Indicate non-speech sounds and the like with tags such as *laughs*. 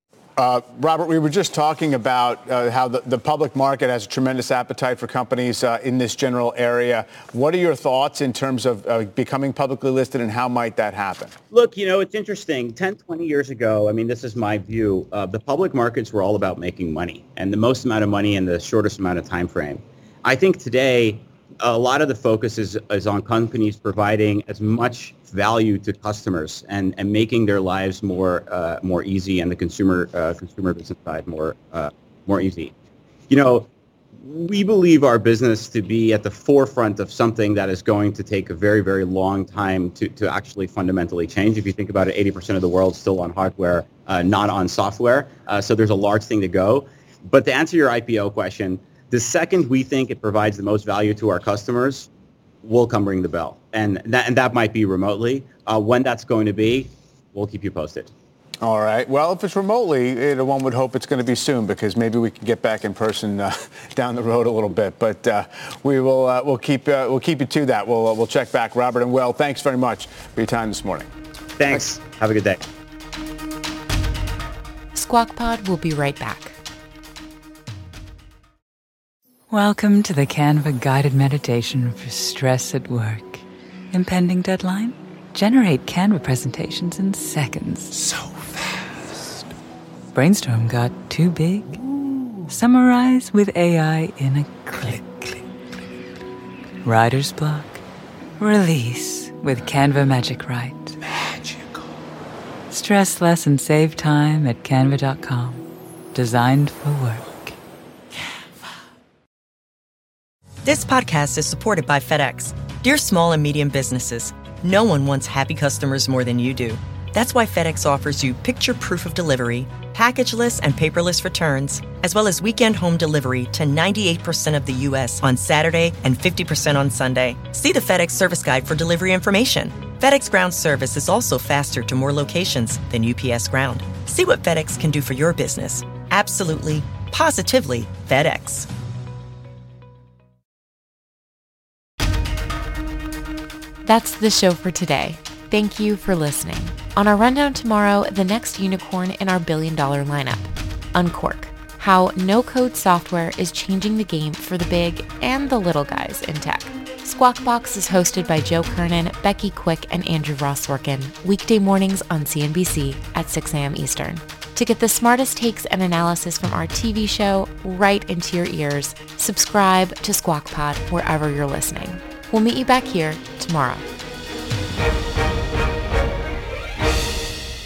Uh, Robert, we were just talking about uh, how the, the, public market has a tremendous appetite for companies uh, in this general area. What are your thoughts in terms of uh, becoming publicly listed and how might that happen? Look, you know, it's interesting. 10, 20 years ago, I mean, this is my view, uh, the public markets were all about making money and the most amount of money in the shortest amount of time frame. I think today, a lot of the focus is, is on companies providing as much value to customers and, and making their lives more uh, more easy and the consumer uh, consumer business side more uh, more easy. You know, we believe our business to be at the forefront of something that is going to take a very very long time to, to actually fundamentally change. If you think about it, 80% of the world still on hardware, uh, not on software. Uh, so there's a large thing to go. But to answer your IPO question, the second we think it provides the most value to our customers, we'll come ring the bell. And that, and that might be remotely. Uh, when that's going to be, we'll keep you posted. All right. Well, if it's remotely, it, one would hope it's going to be soon because maybe we can get back in person uh, *laughs* down the road a little bit. But uh, we will uh, we'll keep uh, we'll keep you to that. We'll uh, we'll check back. Robert and Will, thanks very much for your time this morning. Thanks. thanks. Have a good day. Squawk Pod will be right back. Welcome to the Canva guided meditation for stress at work. Impending deadline? Generate Canva presentations in seconds. So fast. Brainstorm got too big? Ooh. Summarize with AI in a click. click, click. Writer's block? Release with Canva Magic Write. Magical. Stress less and save time at canva.com. Designed for work. This podcast is supported by FedEx. Dear small and medium businesses, no one wants happy customers more than you do. That's why FedEx offers you picture proof of delivery, packageless and paperless returns, as well as weekend home delivery to 98% of the U.S. on Saturday and 50% on Sunday. See the FedEx service guide for delivery information. FedEx Ground service is also faster to more locations than UPS Ground. See what FedEx can do for your business. Absolutely, positively FedEx. That's the show for today. Thank you for listening. On our rundown tomorrow, the next unicorn in our billion dollar lineup, Unqork, How no-code software is changing the game for the big and the little guys in tech. Squawk Box is hosted by Joe Kernan, Becky Quick, and Andrew Ross Sorkin, weekday mornings on CNBC at 6 a.m. Eastern. To get the smartest takes and analysis from our TV show right into your ears, subscribe to Squawk Pod wherever you're listening. We'll meet you back here tomorrow.